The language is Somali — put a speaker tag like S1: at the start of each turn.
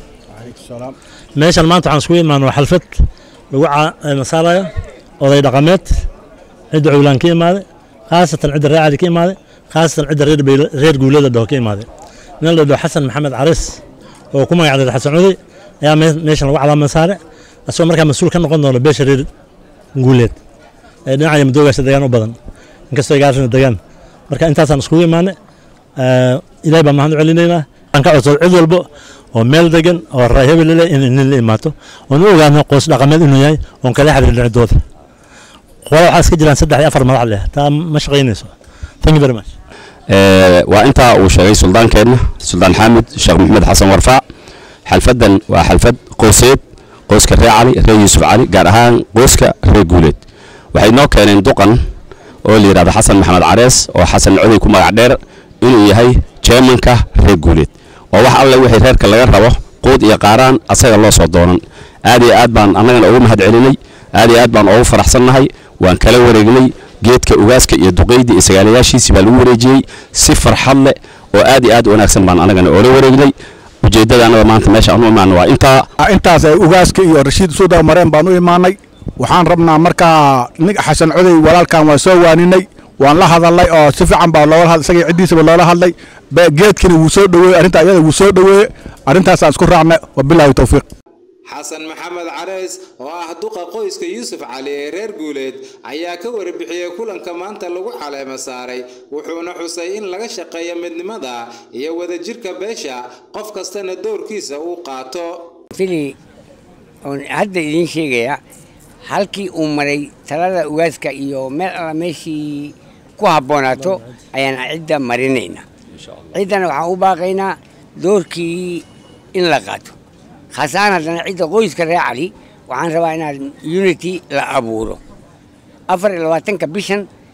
S1: meeshan maanta waxaan iskugu imaana waa xalfad lagu caleema saarayo oday dhaqameed cidda cowlaan ka imaaday khaasatan cidda reer cali ka imaaday khaasatan cidda reer guulada dhoo ka imaaday nin la dhao xasan maxamed caris oo ku magacdeeda xasan cuday ayaa meeshan lagu calaama saare asagoo markaa mas'uul ka noqon doono beesha reer guuleed ee dhinacaya madoogaasha degaan u badan inkastoo ay gaarina degaan marka intaasaan iskugu imaanay ilahay baan mahad celinaynaa aan ka codsado cid walbo oo meel degan oo ray hebel leh in nin la imaato oon u ogaano qoys dhaqameed inuu yahay oon kala xiriirno ciddooda qola waxaa iska jiraan saddex iyo afar madax taa ma shaqaynayso. Thank you very much
S2: waa intaa uu sheegay suldaankeenna suldaan xaamid sheekh maxamed xasan warfaac xalfaddan waa xalfad qoyseed qoyska reer cali reer yuusuf cali gaar ahaan qoyska reer guuleed. Waxay noo keeneen duqan oo la yidhahdo xasan maxamed carees oo xasan coday ku magac dheer inuu yahay jeemanka reer guuleed. Oo wax alle wixii reerka laga rabo quud iyo qaaraan asaga loo soo doonan. Aad iyo aad baan annagana ugu mahad celinay aad iyo aad baan ugu faraxsannahay waan kala wareegnay geedka ugaaska iyo duqaydii iyo sagaalayaashiisii baa lagu wareejiyey. Si farxad leh oo aad iyo aad u wanaagsan baan anagana oola wareegnay. Ujeeddada annaga maanta meesha aan u imaana waa intaa.
S3: Intaas ay ugaaska iyo rashiid suuda mareen baan u imaanay. Waxaan rabnaa markaa nin xasan coday walaalkan waan soo waaninay. Waan la hadalnay oo si fiican baa loola hadlay isagii ciddiisaba loola hadlay. Geedkina wuu soo dhoweeyey arrinta iyada wuu soo dhoweeyey arrintaasaan isku raacnay. Wabilaahi towfiiq
S4: xasan maxamed carees oo ah duqa qoyska yuusuf cali ee reer guuleed ayaa ka warbixiyey kulanka maanta lagu caleema saaray wuxuuna xusay in laga shaqeeyo midnimada iyo wadajirka beesha qof kastana doorkiisa uu qaato.
S5: Hadda idiin sheegaya halkii uu maray talada ugaaska iyo meel alla meeshii ku habboonaato ayaan cidda marinaynaa. Ciddana waxaan u baaqaynaa doorkii in la qaato khasaan haddana cidda qoyska reer cali waxaan rabaa inaad unity la abuuro. Afar iyo labaatanka bishan